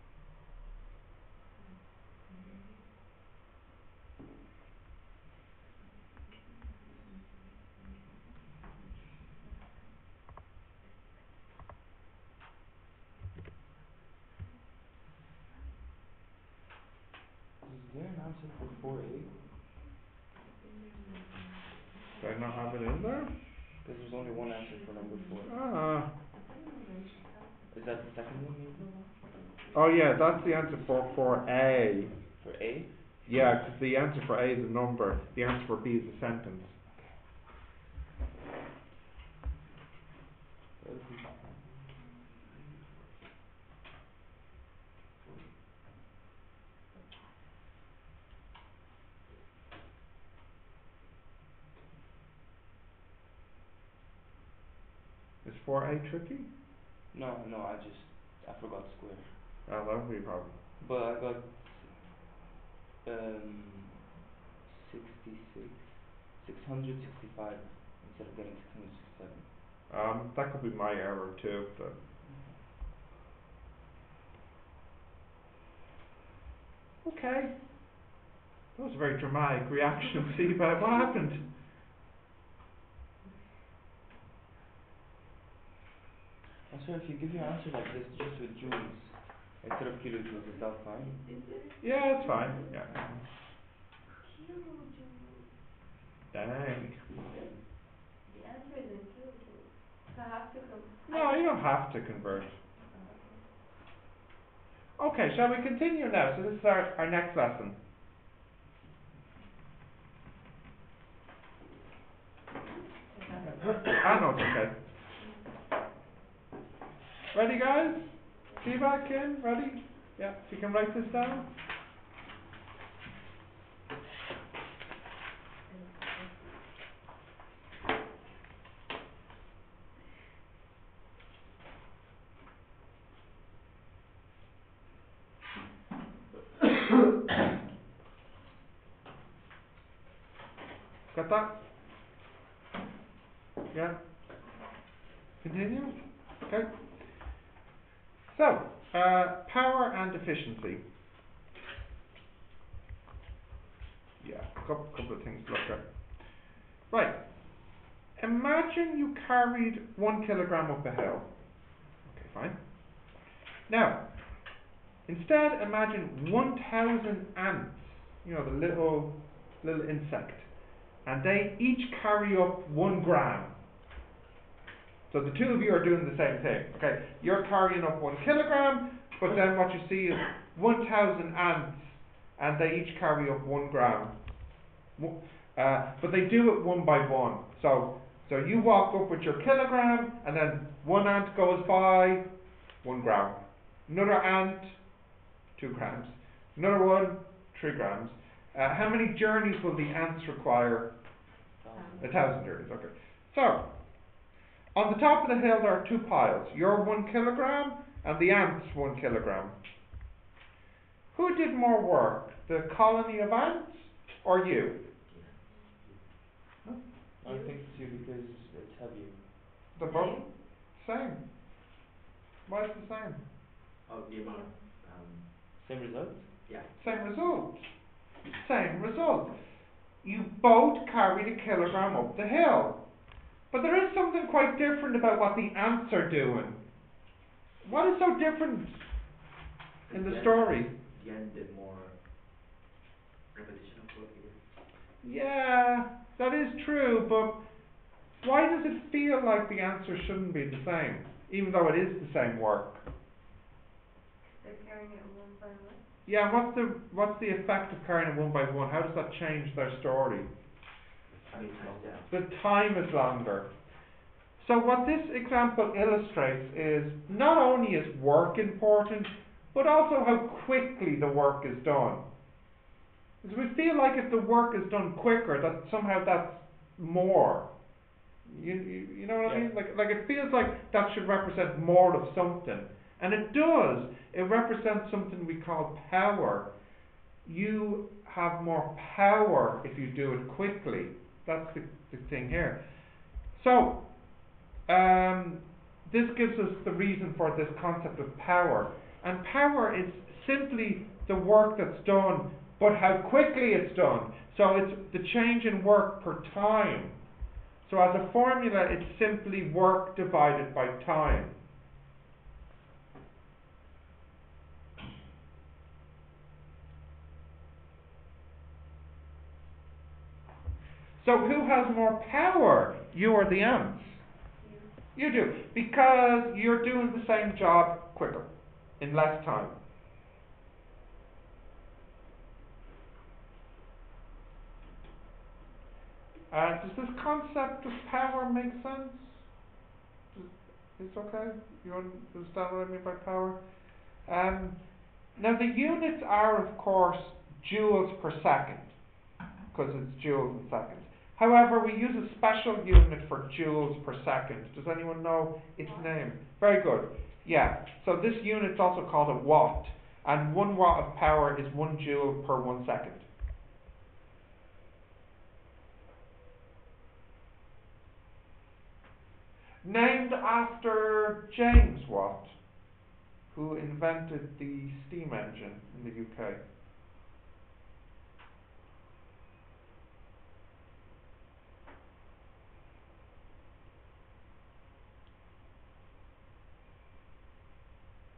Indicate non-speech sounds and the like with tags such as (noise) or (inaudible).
answer for four A? Do I not have it in there? Cause there's only one answer for number four. Ah, Is that the second one maybe? oh yeah, that's the answer for, for A. For A? Yeah, because the answer for A is a number, the answer for B is a sentence. Is four A tricky? No, no, I just, I forgot square. Oh, that would be a problem. But I got, um, sixty-six, six hundred sixty-five instead of getting six hundred sixty-seven. Um, that could be my error too, but. Okay. That was a very dramatic reaction, Seba, what happened? Also, if you give your answer like this just with joules instead of kilojoules, is that fine? Yeah, it's fine, yeah. Dang. The answer is in kilojoules, so I have to No, you don't have to convert. Okay, shall we continue now? So this is our, our next lesson. (coughs) I know it's okay. Ready guys? Feedback in, ready? Yeah, so you can write this down? (coughs) Got that? Yeah? Continue? Okay. So, uh, power and efficiency. Yeah, couple, couple of things to look at. Right. Imagine you carried one kilogram up a hill. Okay, fine. Now, instead imagine one thousand ants, you know, the little, little insect, and they each carry up one gram. So the two of you are doing the same thing, okay? You're carrying up one kilogram, but then what you see is one thousand ants, and they each carry up one gram. Uh, but they do it one by one. So, so you walk up with your kilogram, and then one ant goes by, one gram. Another ant, two grams. Another one, three grams. Uh, how many journeys will the ants require? A thousand journeys, okay. So, on the top of the hill there are two piles. Your one kilogram and the ants one kilogram. Who did more work? The colony of ants or you? I think it's you because it's heavier. The both same. Why is the same? Oh, the amount, um, Same result? yeah. Same result. Same result. You both carried a kilogram up the hill. But there is something quite different about what the ants are doing. What is so different in the Yen- story? Yen did more repetition of work here. Yeah, that is true, but why does it feel like the answer shouldn't be the same, even though it is the same work? They're carrying it one by one. Yeah, and what's the what's the effect of carrying it one by one? How does that change their story? I mean, times down. The time is longer. So what this example illustrates is not only is work important, but also how quickly the work is done. Because we feel like if the work is done quicker, that somehow that's more. You, you, you know what I mean? Like, like it feels like that should represent more of something. And it does. It represents something we call power. You have more power if you do it quickly. That's the, the thing here. So, um, this gives us the reason for this concept of power. And power is simply the work that's done, but how quickly it's done. So it's the change in work per time. So as a formula, it's simply work divided by time. So who has more power, you or the ants? You. Do, because you're doing the same job quicker, in less time. Uh, does this concept of power make sense? It's okay? You understand what I mean by power? Um, now the units are, of course, joules per second, because it's joules in seconds. However, we use a special unit for joules per second. Does anyone know its name? Very good. Yeah. So this unit's also called a watt, and one watt of power is one joule per one second. Named after James Watt, who invented the steam engine in the UK.